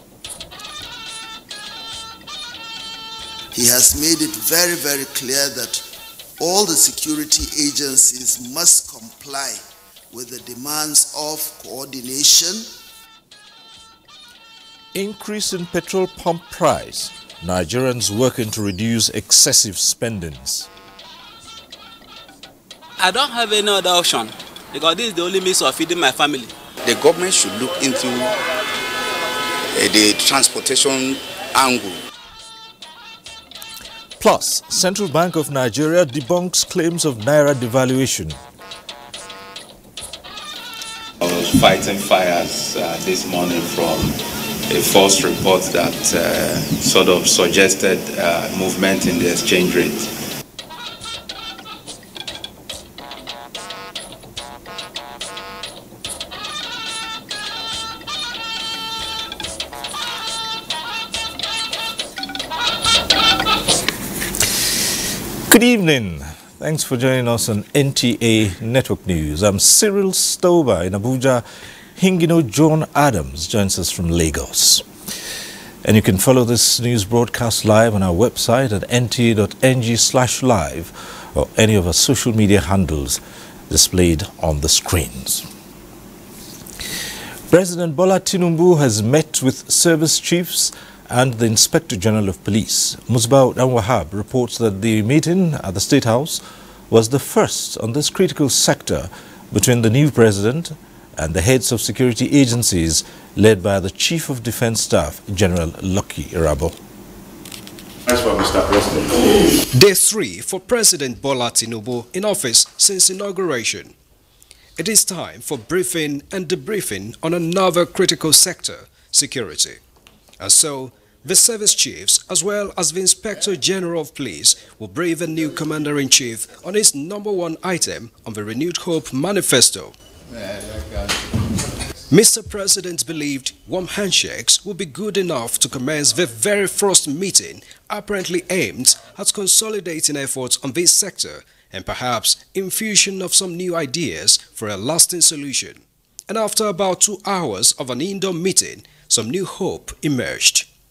He has made it very, very clear that all the security agencies must comply with the demands of coordination. Increase in petrol pump price. Nigerians working to reduce excessive spendings. I don't have any other option because this is the only means of feeding my family. The government should look into uh, the transportation angle. Plus, Central Bank of Nigeria debunks claims of Naira devaluation. Fighting fires uh, this morning from a false report that uh, sort of suggested uh, movement in the exchange rate. Good evening. Thanks for joining us on NTA Network News. I'm Cyril Stober in Abuja. Hingino John Adams joins us from Lagos. And you can follow this news broadcast live on our website at nta.ng slash live or any of our social media handles displayed on the screens. President Bola Tinubu has met with service chiefs and the Inspector General of Police. Musbah Wahab reports that the meeting at the State House was the first on this critical sector between the new president and the heads of security agencies led by the Chief of Defense Staff, General Lucky Irabor. Mr. President. Day three for President Bola Tinubu in office since inauguration. It is time for briefing and debriefing on another critical sector, security. And so, the service chiefs, as well as the Inspector General of Police, will brief the new Commander-in-Chief on his number one item on the Renewed Hope Manifesto. Mr. President believed warm handshakes would be good enough to commence the very first meeting apparently aimed at consolidating efforts on this sector and perhaps infusion of some new ideas for a lasting solution. And after about two hours of an indoor meeting, some new hope emerged.